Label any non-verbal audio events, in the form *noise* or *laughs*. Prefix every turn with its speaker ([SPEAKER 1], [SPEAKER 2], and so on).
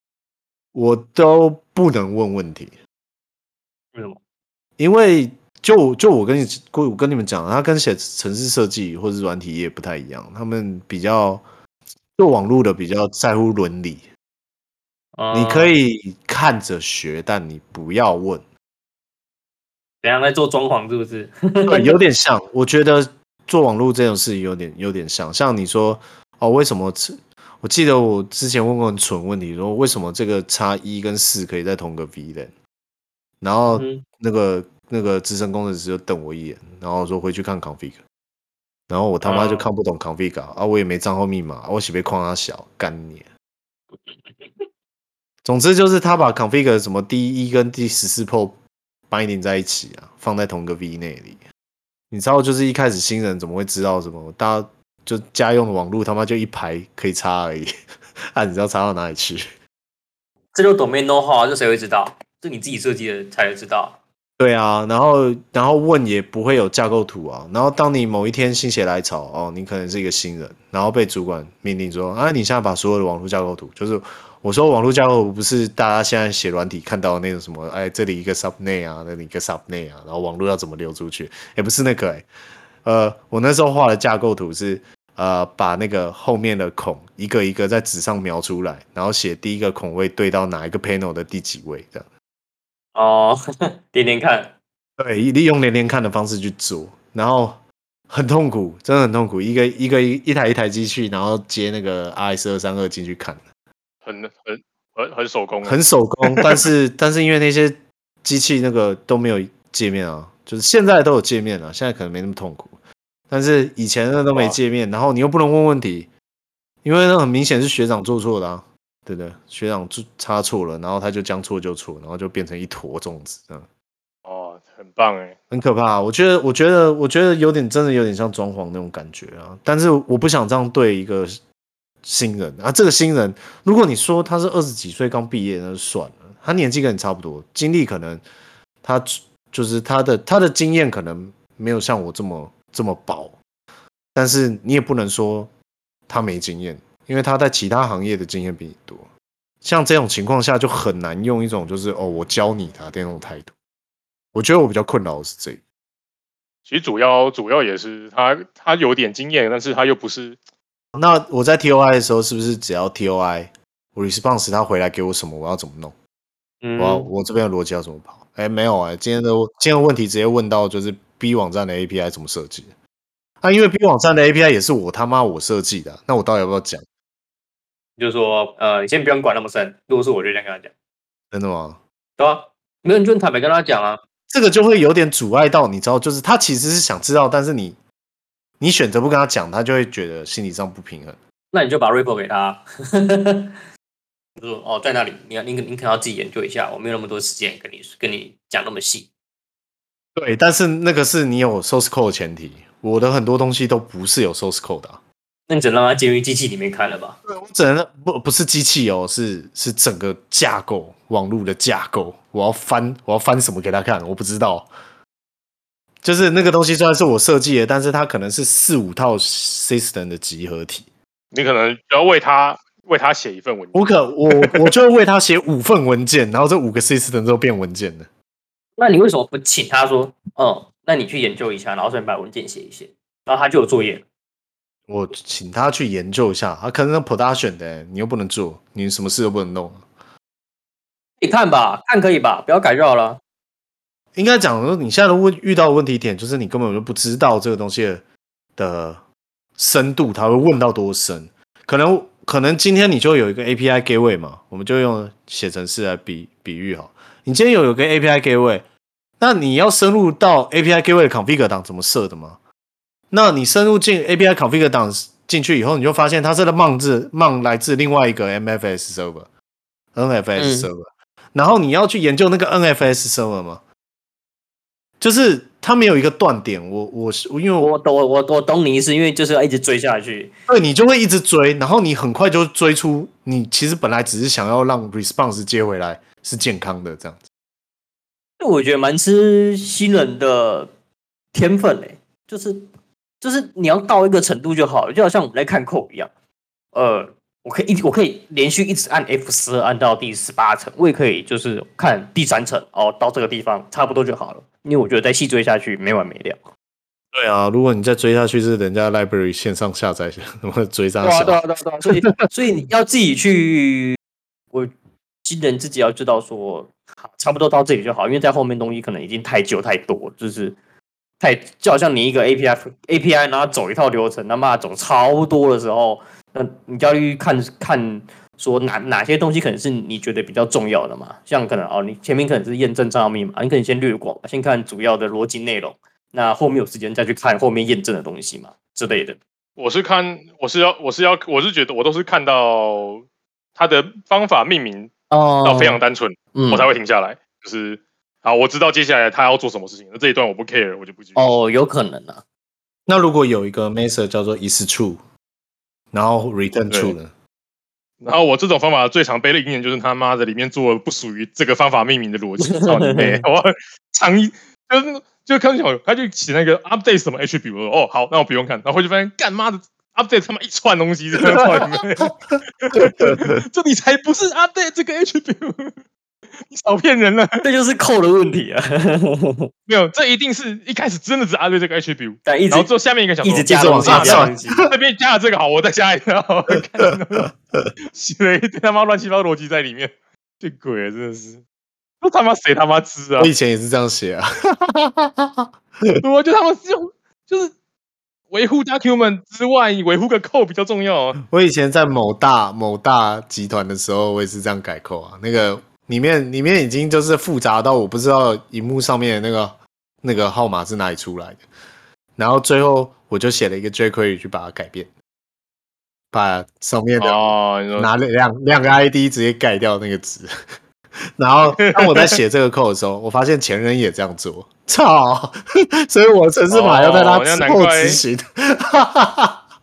[SPEAKER 1] 我都不能问问题，
[SPEAKER 2] 为什么？
[SPEAKER 1] 因为就就我跟你我跟你们讲，它跟写城市设计或是软体业不太一样，他们比较做网路的比较在乎伦理，
[SPEAKER 2] 哦
[SPEAKER 1] 你可
[SPEAKER 2] 以
[SPEAKER 1] 以看着学，但你不要问。
[SPEAKER 2] 怎样在做装潢是不是？
[SPEAKER 1] 对，有点像。我觉得做网络这种事情有点有点像，像你说哦，为什么这？我记得我之前问过很蠢问题，说为什么这个叉一跟四可以在同个 V 的，然后
[SPEAKER 2] 嗯
[SPEAKER 1] 那个那个资深工程师就瞪我一眼，然后说回去看 config，然后我他妈就
[SPEAKER 2] 哦
[SPEAKER 1] 看不懂 config 啊，啊我也没账号密码，啊我写被框他小干你。总之就是他把 config 什么第一跟第十四 pro binding 在一起啊，放在同一个 V 内里。你知道，就是一开始新人怎么会知道什么？大家就家用的网络他妈就一排可以 *laughs* 插而已，啊，你知道插到哪里去？
[SPEAKER 2] 这就懂没 know how，这谁会知道？是你自己设计的才知道。
[SPEAKER 1] 对啊，然后然后问也不会有架构图啊。然后当你某一天心血来潮哦，你可能是一个新人，然后被主管命令说啊，你现在把所有的网络架构图，就是我说网络架构图不是大家现在写软体看到的那种什么，哎，这里一个 subnet 啊，那里一个 subnet 啊，然后网络要怎么流出去？也不是那个哎、呃，我那时候画的架构图是呃，把那个后面的孔一个一个在纸上描出来，然后写第一个孔位对到哪一个 panel 的第几位这样。
[SPEAKER 2] 哦， *laughs* 点点看，
[SPEAKER 1] 对，利用连连看的方式去做，然后很痛苦，真的很痛苦。一个一个一台一台机器，然后接那个 RS 二三二进去看，
[SPEAKER 3] 很很很很手工啊，
[SPEAKER 1] 很手工。但是但是因为那些机器那个都没有界面啊，就是现在都有界面了、现在可能没那么痛苦。但是以前那都没
[SPEAKER 3] 哇
[SPEAKER 1] 界面，然后你又不能问问题，因为那很明显是学长做错的啊，对不对？学长做差错了，然后他就将错就错，然后就变成一坨粽子这样。
[SPEAKER 3] 哦，很棒哎，
[SPEAKER 1] 很可怕。啊我觉得，我觉得，我觉得有点真的有点像装潢那种感觉啊。但是我不想这样对一个新人啊。这个新人，如果你说他是二十几岁刚毕业，那就算了。他年纪跟你差不多，经历可能他就是他的他的经验可能没有像我这么这么薄，但是你也不能说他没经验，因为他在其他行业的经验比你多。像这种情况下，就很难用一种就是哦，我教你的那种态度。我觉得我比较困扰的是这个。
[SPEAKER 3] 其实主要主要也是他他有点经验，但是他又不是
[SPEAKER 1] 那我在 TOI 的时候，是不是只要 TOI 我 response 他回来给我什么，我要怎么弄？我要
[SPEAKER 2] 嗯，
[SPEAKER 1] 我这边的逻辑要怎么跑？哎、没有哎、今天的今天的问题直接问到就是 B 网站的 API 怎么设计？啊，因为 B 网站的 API 也是我他妈我设计的啊、那我到底要不要讲？
[SPEAKER 2] 就是说，呃，你先不用管那么深。如果是我，就这样跟他讲，
[SPEAKER 1] 真的吗？
[SPEAKER 2] 对吧、没有，你就坦白跟他讲啊。
[SPEAKER 1] 这个就会有点阻碍到，你知道，就是他其实是想知道，但是你你选择不跟他讲，他就会觉得心理上不平衡。
[SPEAKER 2] 那你就把 repo 给 *laughs* 他，你说哦，在那里，你要你你可能要自己研究一下，我没有那么多时间跟你跟你讲那么细。
[SPEAKER 1] 对，但是那个是你有 source code 的前提，我的很多东西都不是有 source code 的啊、
[SPEAKER 2] 那你只能让他进入机器里面看了吧？
[SPEAKER 1] 对，我只能不不是机器哦，是是整个架构，网络的架构。我要翻，我要翻什么给他看？我不知道。就是那个东西虽然是我设计的，但是它可能是四五套 system 的集合体。
[SPEAKER 3] 你可能要为他为他写一份文章
[SPEAKER 1] 我可我我就为他写五份文件，然后这五个 system 都变文件了。
[SPEAKER 2] 那你为什么不请他说，哦，那你去研究一下，然后顺便把文件写一写，然后他就有作业了。
[SPEAKER 1] 我请他去研究一下，他、可能那 production 的、你又不能做，你什么事都不能弄。
[SPEAKER 2] 你看吧，看可以吧，不要改就好了。
[SPEAKER 1] 应该讲说，你现在的问遇到的问题点，就是你根本就不知道这个东西的的深度，它会问到多深。可能可能今天你就有一个 API gateway 嘛，我们就用写程式来比比喻哈。你今天有有个 API gateway，那你要深入到 API gateway 的 config 档怎么设的吗？那你深入进 API config 档进去以后，你就发现它是的 mon 字 mon 来自另外一个 MFS server、
[SPEAKER 2] 嗯
[SPEAKER 1] NFS server，、然后你要去研究那个 NFS server 吗？就是它没有一个断点，我我是因为我
[SPEAKER 2] 我懂，我我我懂你意思，因为就是要一直追下去。
[SPEAKER 1] 对你就会一直追，然后你很快就追出你其实本来只是想要让 response 接回来是健康的这样子。
[SPEAKER 2] 那我觉得蛮吃新人的天分嘞、就是就是你要到一个程度就好了，就好像我们在看扣一样。呃，我可以一我可以连续一直按 F 十二按到第十八层，我也可以就是看第三层哦，到这个地方差不多就好了。因为我觉得再细追下去没完没了。
[SPEAKER 1] 对啊，如果你再追下去，是人家 library 线上下载，然后追上
[SPEAKER 2] 对啊，
[SPEAKER 1] 下
[SPEAKER 2] 对啊，对啊，对啊，所以所以你要自己去，我新人自己要知道说，好差不多到这里就好，因为在后面东西可能已经太旧太多，就是太就好像你一个 API API 然后走一套流程，他妈走超多的时候，那你就要去看看说哪哪些东西可能是你觉得比较重要的嘛，像可能哦，你前面可能是验证账号密码，你可能先略过嘛，先看主要的逻辑内容，那后面有时间再去看后面验证的东西嘛之类的。
[SPEAKER 3] 我是看，我是要，我是要，我是觉得我都是看到他的方法命名
[SPEAKER 2] 哦
[SPEAKER 3] 到非常单纯，
[SPEAKER 2] 嗯
[SPEAKER 3] 我才会停下来。就是好，我知道接下来他要做什么事情，那这一段我不 care，我就不继续。
[SPEAKER 2] 哦，有可能啊。
[SPEAKER 1] 那如果有一个 method 叫做 is true，然后 return
[SPEAKER 3] 对
[SPEAKER 1] true 呢？
[SPEAKER 3] 然后我这种方法最常被的应验就是他妈的里面做了不属于这个方法命名的逻辑，操你
[SPEAKER 2] *laughs*
[SPEAKER 3] 妹！我长一就是就看见有他就写那个 update 什么 H，比如说哦好，那我不用看，然后回去发现干妈的 update 他妈一串东西，真的操你妹！ *laughs* 这你才不是 update 这个 H，比如你少骗人了。
[SPEAKER 2] 这就是扣的问题啊， *laughs*
[SPEAKER 3] 没有，这一定是一开始真的是 update 这个 HB，
[SPEAKER 2] 但一直
[SPEAKER 3] 然后之后下面一个想
[SPEAKER 2] 一
[SPEAKER 3] 说
[SPEAKER 2] 直加
[SPEAKER 1] 一直
[SPEAKER 2] 东
[SPEAKER 1] 往
[SPEAKER 2] 西，
[SPEAKER 1] 上
[SPEAKER 2] 啊加
[SPEAKER 1] 上
[SPEAKER 2] 东西，
[SPEAKER 3] 这边加了这个好，我再加一个， *laughs* 然后看你们写了一堆他妈乱七八糟逻辑在里面，这鬼啊真的是，这他妈谁他妈知啊
[SPEAKER 1] *laughs* 我？以前也是这样写啊，
[SPEAKER 3] 我啊觉得他们是用就是维护 document 之外，维护个扣比较重要啊。
[SPEAKER 1] 我以前在某大某大集团的时候，我也是这样改扣啊。那个里面里面已经就是复杂到我不知道荧幕上面的那个那个号码是哪里出来的，然后最后我就写了一个 jQuery 去把它改变，把上面的
[SPEAKER 3] 哦，你说
[SPEAKER 1] 拿了两两个 ID 直接盖掉那个值。 *laughs* 然后当我在写这个扣的时候，我发现前人也这样做，操！ *laughs* 所以我的程式码要在它
[SPEAKER 3] 哦那
[SPEAKER 1] 之
[SPEAKER 3] 难
[SPEAKER 1] 后
[SPEAKER 3] 怪
[SPEAKER 1] 执行。